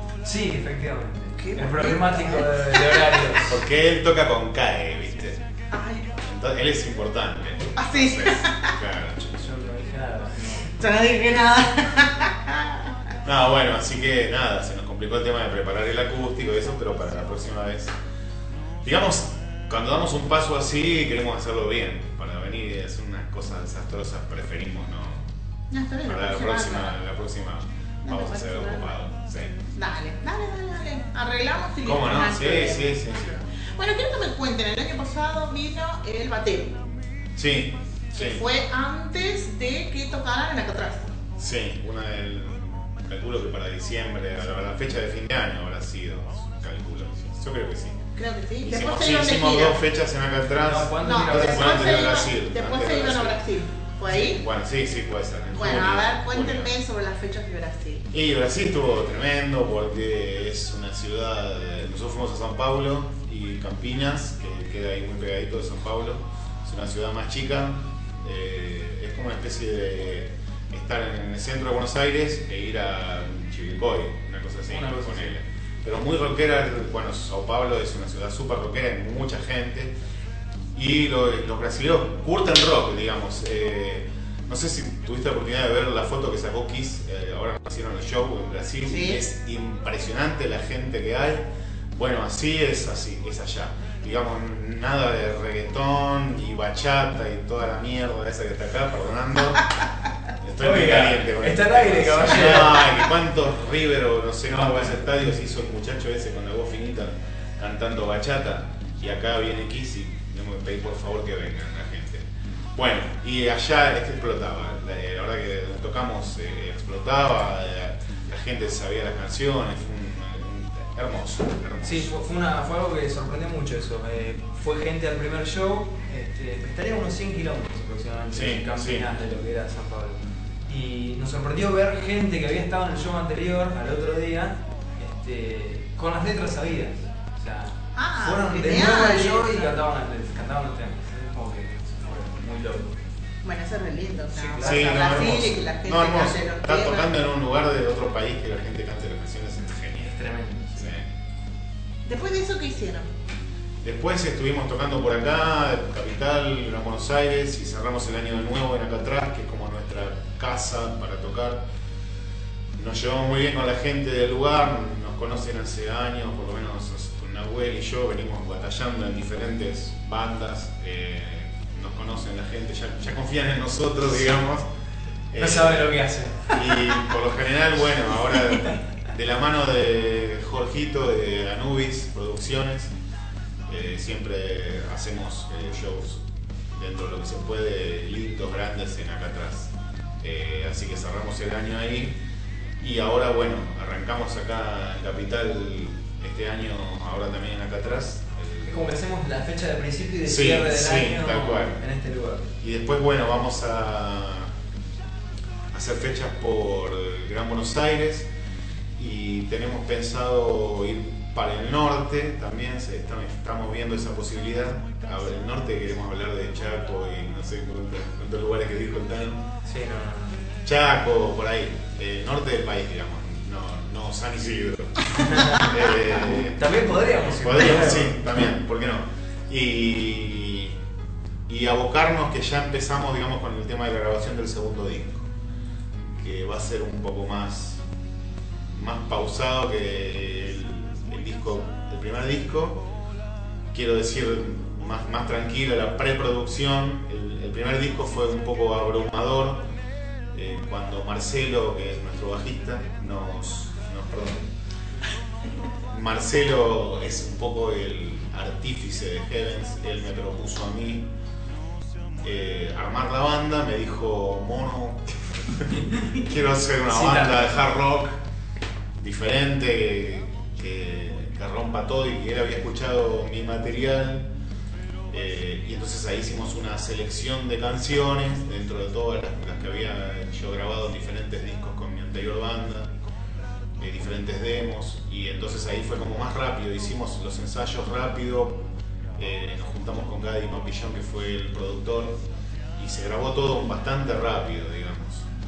No, bueno, así que nada, se nos complicó el tema de preparar el acústico y eso, pero para la próxima vez. Digamos, cuando damos un paso así, queremos hacerlo bien. Para venir y hacer unas cosas desastrosas, preferimos no. No, está bien, Para la próxima, la próxima No, vamos a ser ocupados. Sí. Dale, dale, dale, dale. Arreglamos y ¿Cómo no? Sí, sí, sí, sí. Bueno, quiero que me cuenten, el año pasado vino el batero, Sí, que sí. fue antes de que tocaran en Alcatraz. Sí, una del. Calculo que para diciembre, a la, fecha de fin de año habrá sido. Calculo. Yo creo que sí. Creo que sí. Hicimos, Después sí, hicimos dos fechas en acá atrás. No, ¿cuándo No, Entonces después fue antes se de iban, Brasil, después se iban a Brasil. ¿Fue ahí? Bueno, sí, sí, puede ser. en Bueno, a ver, cuéntenme sobre las fechas de Brasil. Y Brasil estuvo tremendo porque es una ciudad. Nosotros fuimos a San Paulo y Campinas, que queda ahí muy pegadito de San Paulo. Es una ciudad más chica. eh, es como una especie de estar en el centro de Buenos Aires e ir a Chivilcoy, una cosa así, Una cosa ponele. Pero muy rockera. Bueno, Sao Paulo es una ciudad súper rockera, hay mucha gente. Y lo- los brasileños curten rock, digamos. eh, no sé si tuviste la oportunidad de ver la foto que sacó Kiss, eh, ahora que hicieron el show en Brasil. Sí. Es impresionante la gente que hay. Bueno, así es, así es allá. Digamos, nada de reggaetón y bachata y toda la mierda esa que está acá, perdonando. Estoy muy caliente con está al aire, caballero. Ay, que cuántos River o no sé cuántos estadios hizo el muchacho ese con la voz finita cantando bachata. Y acá viene Kiss y tengo que pedir por favor que vengan la gente. Bueno, y allá es que explotaba. La, la verdad que tocamos, eh, explotaba, eh, la gente sabía las canciones, fue un, un- hermoso, hermoso. Sí, fue, fue una, fue algo que sorprendió mucho eso. Eh, fue gente al primer show, este, estaría a unos 100 kilómetros aproximadamente Sí, en Campinas de lo que era San Pablo. Y nos sorprendió ver gente que había estado en el show anterior, al otro día, este, con las letras sabidas. O sea, Ah, fueron de nuevo al show y cantaban, las letras, cantaban los temas. Es como que fue muy loco. Bueno, eso es re lindo. O sea, Sí, no, Brasil hermoso. y que la gente No, hermoso. tocando en un lugar de otro país que la gente cante las canciones es genial. Es tremendo. Sí. Después de eso, ¿qué hicieron? Después estuvimos tocando por acá, en Capital, en Buenos Aires, y cerramos el año de nuevo en acá atrás, que casa para tocar. Nos llevamos muy bien con la gente del lugar, nos conocen hace años, por lo menos Nahuel y yo venimos batallando en diferentes bandas, eh, nos conocen la gente, ya, ya confían en nosotros, digamos. No Eh, sabe lo que hace. y por lo general, bueno, ahora de la mano de Jorgito de Anubis Producciones, eh, siempre hacemos eh, shows dentro de lo que se puede, lindos, grandes en acá atrás. Eh, así que cerramos el año ahí y ahora, bueno, arrancamos acá en Capital este año, ahora también acá atrás. Es como que hacemos la fecha de principio y de Sí, cierre del sí, año tal cual. en este lugar. Y después, bueno, vamos a hacer fechas por Gran Buenos Aires y tenemos pensado ir para el norte también, se- estamos, estamos viendo esa posibilidad. A ver, el norte queremos hablar de Chaco y no sé cuántos, cuántos lugares que dijo el Tano. Sí, no, no. Chaco, por ahí, el norte del país, digamos, no, no San Isidro. Eh, También podríamos. Podríamos, sí, también, ¿por qué no? Y, y abocarnos que ya empezamos, digamos, con el tema de la grabación del segundo disco, que va a ser un poco más, más pausado que disco, el primer disco. Quiero decir, más, más tranquilo, la preproducción. El, el primer disco fue un poco abrumador. eh, cuando Marcelo, que es nuestro bajista, nos, nos perdón, Marcelo es un poco el artífice de Heavens, él me propuso a mí eh, armar la banda, me dijo, mono, quiero hacer una Sí, banda de hard rock diferente, que, que- rompa todo y que él había escuchado mi material. eh, y entonces ahí hicimos una selección de canciones dentro de todas las, que había yo grabado en diferentes discos con mi anterior banda eh, diferentes demos y entonces ahí fue como más rápido, hicimos los ensayos rápido Eh, nos juntamos con Gadi Papillón, que fue el productor, y se grabó todo bastante rápido, digamos.